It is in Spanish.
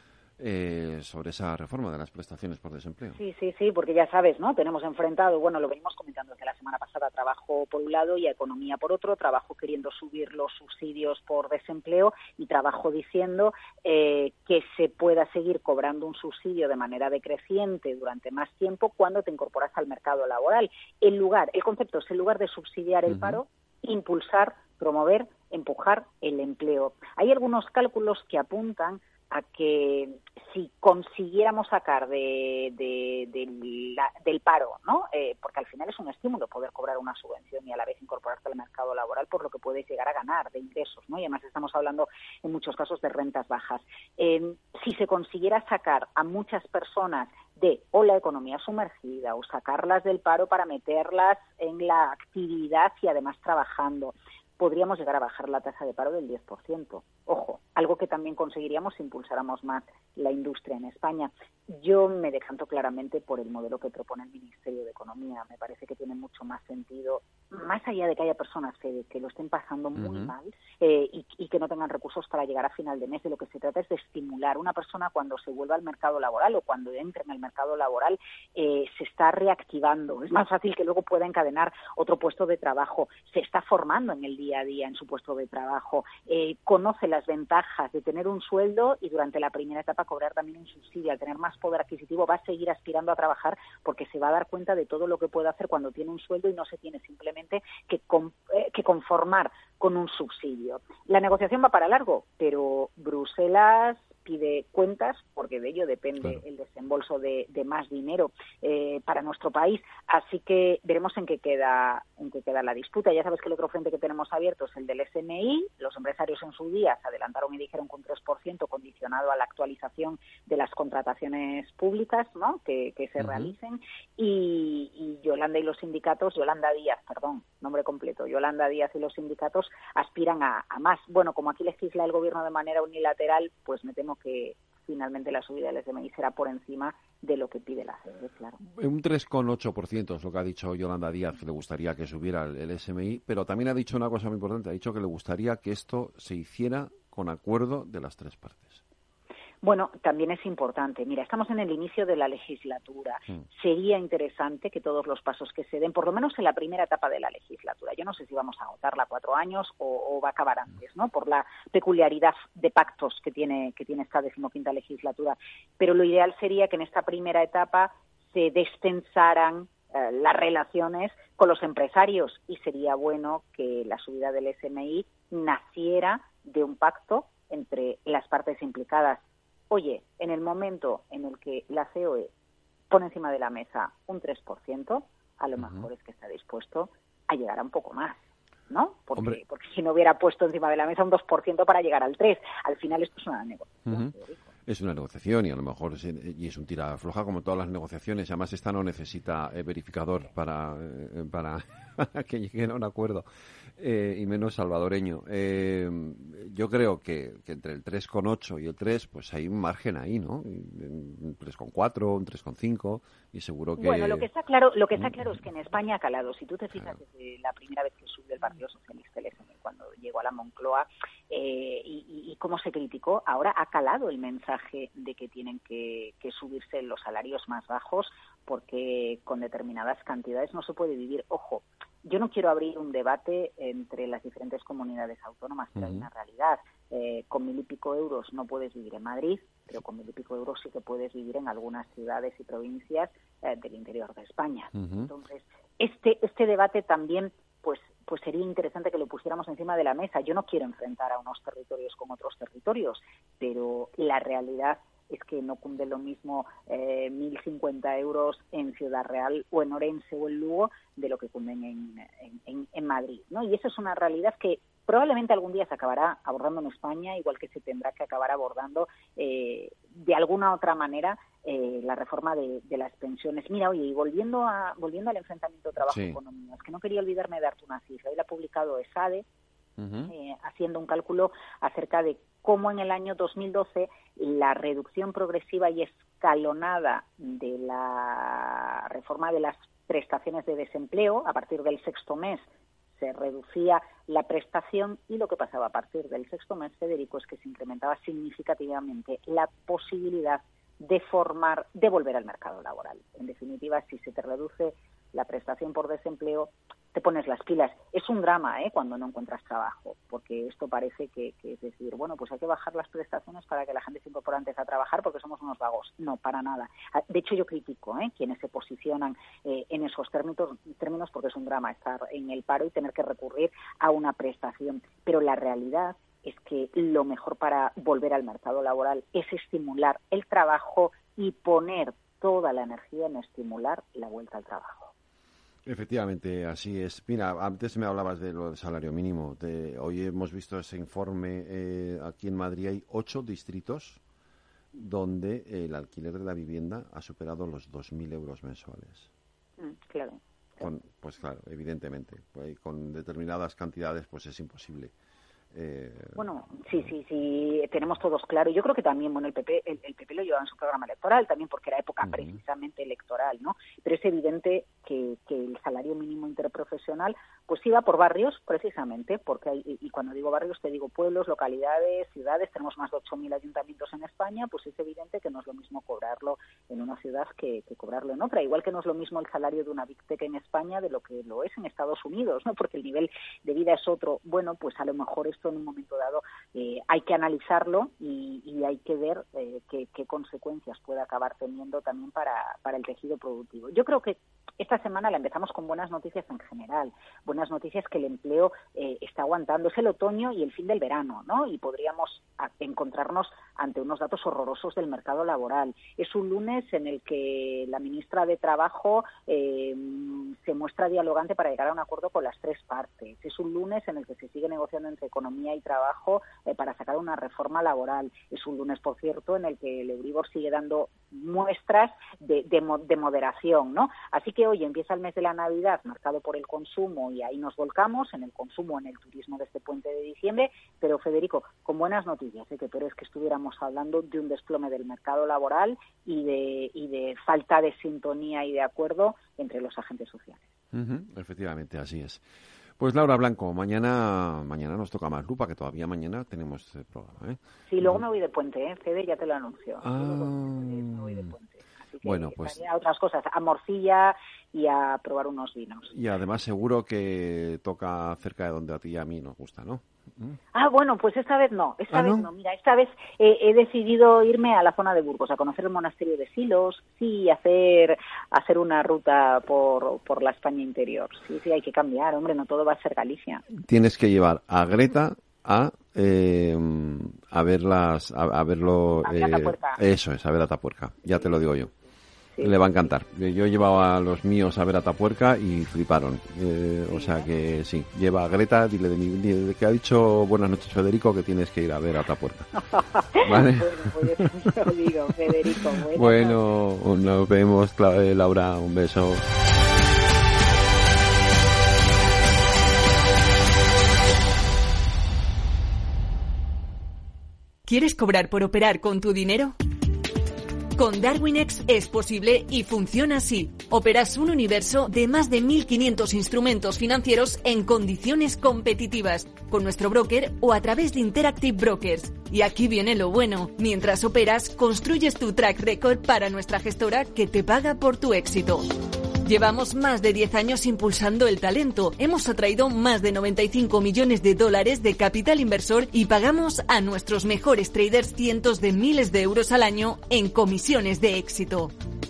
eh, sobre esa reforma de las prestaciones por desempleo. Sí, sí, sí, porque ya sabes, ¿no? Tenemos enfrentado, bueno, lo venimos comentando desde la semana pasada, trabajo por un lado y economía por otro, trabajo queriendo subir los subsidios por desempleo y trabajo diciendo eh, que se pueda seguir cobrando un subsidio de manera decreciente durante más tiempo cuando te incorporas al mercado laboral. El lugar, el concepto es el lugar de subsidiar el paro, impulsar, promover, empujar el empleo. Hay algunos cálculos que apuntan a que si consiguiéramos sacar de, del paro, ¿no? Eh, porque al final es un estímulo poder cobrar una subvención y a la vez incorporarte al mercado laboral por lo que puedes llegar a ganar de ingresos, ¿no? Y además estamos hablando en muchos casos de rentas bajas. Eh, si se consiguiera sacar a muchas personas de o la economía sumergida o sacarlas del paro para meterlas en la actividad y además trabajando, podríamos llegar a bajar la tasa de paro del 10%. Ojo, algo que también conseguiríamos si impulsáramos más la industria en España. Yo me decanto claramente por el modelo que propone el Ministerio de Economía. Me parece que tiene mucho más sentido, más allá de que haya personas que, lo estén pasando muy mal eh, y, que no tengan recursos para llegar a final de mes. De lo que se trata es de estimular. Una persona cuando se vuelva al mercado laboral o cuando entre en el mercado laboral eh, se está reactivando. Es más fácil que luego pueda encadenar otro puesto de trabajo. Se está formando en el día a día en su puesto de trabajo. Eh, conoce las ventajas de tener un sueldo y durante la primera etapa cobrar también un subsidio. Al tener más poder adquisitivo va a seguir aspirando a trabajar porque se va a dar cuenta de todo lo que puede hacer cuando tiene un sueldo y no se tiene simplemente que, eh, que conformar con un subsidio. La negociación va para largo, pero Bruselas pide cuentas, porque de ello depende el desembolso de, más dinero eh, para nuestro país. Así que veremos en qué queda en qué queda la disputa. Ya sabes que el otro frente que tenemos abierto es el del SMI. Los empresarios en su día se adelantaron y dijeron que un 3% condicionado a la actualización de las contrataciones públicas ¿no? que, se realicen. Y, Yolanda y los sindicatos, Yolanda Díaz, perdón, nombre completo, Yolanda Díaz y los sindicatos aspiran a, a más. Bueno, como aquí legisla el gobierno de manera unilateral, pues me que finalmente la subida del SMI será por encima de lo que pide la CEDE, claro. Un 3,8% es lo que ha dicho Yolanda Díaz, que le gustaría que subiera el SMI, pero también ha dicho una cosa muy importante, ha dicho que le gustaría que esto se hiciera con acuerdo de las tres partes. Bueno, también es importante. Mira, estamos en el inicio de la legislatura. Mm. Sería interesante que todos los pasos que se den, por lo menos en la primera etapa de la legislatura, yo no sé si vamos a agotarla cuatro años o, va a acabar antes, ¿no? Por la peculiaridad de pactos que tiene, que tiene esta decimoquinta legislatura. Pero lo ideal sería que en esta primera etapa se descensaran eh, las relaciones con los empresarios y sería bueno que la subida del SMI naciera de un pacto entre las partes implicadas. Oye, en el momento en el que la COE pone encima de la mesa un 3%, a lo mejor es que está dispuesto a llegar a un poco más. ¿no? Porque, porque si no hubiera puesto encima de la mesa un 2% para llegar al 3%. Al final esto es una negociación es una negociación y a lo mejor es, y es un tira floja como todas las negociaciones. Además, esta no necesita eh, verificador para, eh, para, que lleguen a un acuerdo, eh, y menos salvadoreño. yo creo que, entre el 3,8 y el 3, pues hay un margen ahí, ¿no? Un 3,4, un 3,5, y seguro que. Bueno, lo que está claro, lo que está claro es que en España ha calado. Si tú te fijas desde la primera vez que subió el Partido Socialista, el cuando llegó a la Moncloa, y, y cómo se criticó, ahora ha calado el mensaje de que tienen que, subirse los salarios más bajos porque con determinadas cantidades no se puede vivir. Ojo, yo no quiero abrir un debate entre las diferentes comunidades autónomas, pero hay una realidad. Eh, con mil y pico euros no puedes vivir en Madrid, pero con mil y pico euros sí que puedes vivir en algunas ciudades y provincias eh, del interior de España. Entonces, este, este debate también pues pues sería interesante que lo pusiéramos encima de la mesa. Yo no quiero enfrentar a unos territorios con otros territorios, pero la realidad es que no cunde lo mismo eh, 1.050 euros en Ciudad Real o en Orense o en Lugo de lo que cunden en, en, Madrid. ¿no? Y esa es una realidad que probablemente algún día se acabará abordando en España, igual que se tendrá que acabar abordando eh, de alguna otra manera eh, la reforma de, las pensiones. Mira, oye, y volviendo, a, volviendo al enfrentamiento trabajo-economía, es que no quería olvidarme de darte una cifra. Hoy la ha publicado ESADE, eh, haciendo un cálculo acerca de cómo en el año 2012 la reducción progresiva y escalonada de la reforma de las prestaciones de desempleo a partir del sexto mes se reducía la prestación y lo que pasaba a partir del sexto mes, Federico, es que se incrementaba significativamente la posibilidad de formar, de volver al mercado laboral. En definitiva, si se te reduce la prestación por desempleo, te pones las pilas. Es un drama ¿eh? cuando no encuentras trabajo, porque esto parece que, es decir, bueno, pues hay que bajar las prestaciones para que la gente se incorpore antes a trabajar porque somos unos vagos. No, para nada. Ah, de hecho, yo critico ¿eh? quienes se posicionan eh, en esos términos, términos porque es un drama estar en el paro y tener que recurrir a una prestación. Pero la realidad es que lo mejor para volver al mercado laboral es estimular el trabajo y poner toda la energía en estimular la vuelta al trabajo. Efectivamente, así es. Mira, antes me hablabas de lo del salario mínimo. hoy hemos visto ese informe. Eh, aquí en Madrid hay ocho distritos donde el alquiler de la vivienda ha superado los 2.000 euros mensuales. Mm, claro. pues claro, evidentemente. Pues, con determinadas cantidades pues es imposible. Eh, bueno, sí, sí, sí, tenemos todos claro. Yo creo que también, bueno, el PP, el, PP lo lleva en su programa electoral, también porque era época precisamente electoral, ¿no? Pero es evidente que, que, el salario mínimo interprofesional, pues iba por barrios, precisamente, porque hay, y cuando digo barrios te digo pueblos, localidades, ciudades, tenemos más de 8.000 ayuntamientos en España, pues es evidente que no es lo mismo cobrarlo en una ciudad que, que cobrarlo en otra. Igual que no es lo mismo el salario de una Big Tech en España de lo que lo es en Estados Unidos, ¿no? Porque el nivel de vida es otro. Bueno, pues a lo mejor es en un momento dado eh, hay que analizarlo y, hay que ver eh, qué, consecuencias puede acabar teniendo también para, el tejido productivo. Yo creo que esta semana la empezamos con buenas noticias en general, buenas noticias que el empleo eh, está aguantando. Es el otoño y el fin del verano, ¿no? Y podríamos encontrarnos ante unos datos horrorosos del mercado laboral. Es un lunes en el que la ministra de Trabajo se muestra dialogante para llegar a un acuerdo con las tres partes. Es un lunes en el que se sigue negociando entre economía y trabajo eh, para sacar una reforma laboral. Es un lunes, por cierto, en el que el Euribor sigue dando muestras de, de, moderación, ¿no? Así que hoy empieza el mes de la Navidad marcado por el consumo y ahí nos volcamos en el consumo, en el turismo de este puente de diciembre, pero Federico, con buenas noticias, ¿eh? que pero es que estuviéramos hablando de un desplome del mercado laboral y de, y de falta de sintonía y de acuerdo entre los agentes sociales. efectivamente, así es. Pues Laura Blanco, mañana mañana nos toca más lupa, que todavía mañana tenemos el programa. ¿eh? Sí, luego me voy de puente, ¿eh? Fede ya te lo anuncio. Ah, me voy de puente. bueno, pues a otras cosas, a morcilla y a probar unos vinos. Y además seguro que toca cerca de donde a ti y a mí nos gusta, ¿no? Mm. Ah, bueno, pues esta vez no, esta ¿Ah, vez no? Mira, esta vez he decidido irme a la zona de Burgos, a conocer el monasterio de Silos, sí, hacer hacer una ruta por, por la España interior. Sí, sí, hay que cambiar, hombre, no todo va a ser Galicia. Tienes que llevar a Greta a eh, a verlas, a, a verlo. A ver eh, eso es, a ver Atapuerca. Ya te lo digo yo. Le va a encantar. Yo llevaba a los míos a ver Atapuerca y fliparon. Eh, o sea que sí, lleva a Greta, dile de, mi, dile que ha dicho buenas noches Federico que tienes que ir a ver Atapuerca. Vale. Bueno, pues eso digo, Federico. Bueno, nos vemos, Cla- eh, Laura, un beso. ¿Quieres cobrar por operar con tu dinero? Con DarwinX es posible y funciona así. Operas un universo de más de 1.500 instrumentos financieros en condiciones competitivas, con nuestro broker o a través de Interactive Brokers. Y aquí viene lo bueno. Mientras operas, construyes tu track record para nuestra gestora que te paga por tu éxito. Llevamos más de 10 años impulsando el talento. Hemos atraído más de 95 millones de dólares de capital inversor y pagamos a nuestros mejores traders cientos de miles de euros al año en comisiones de éxito.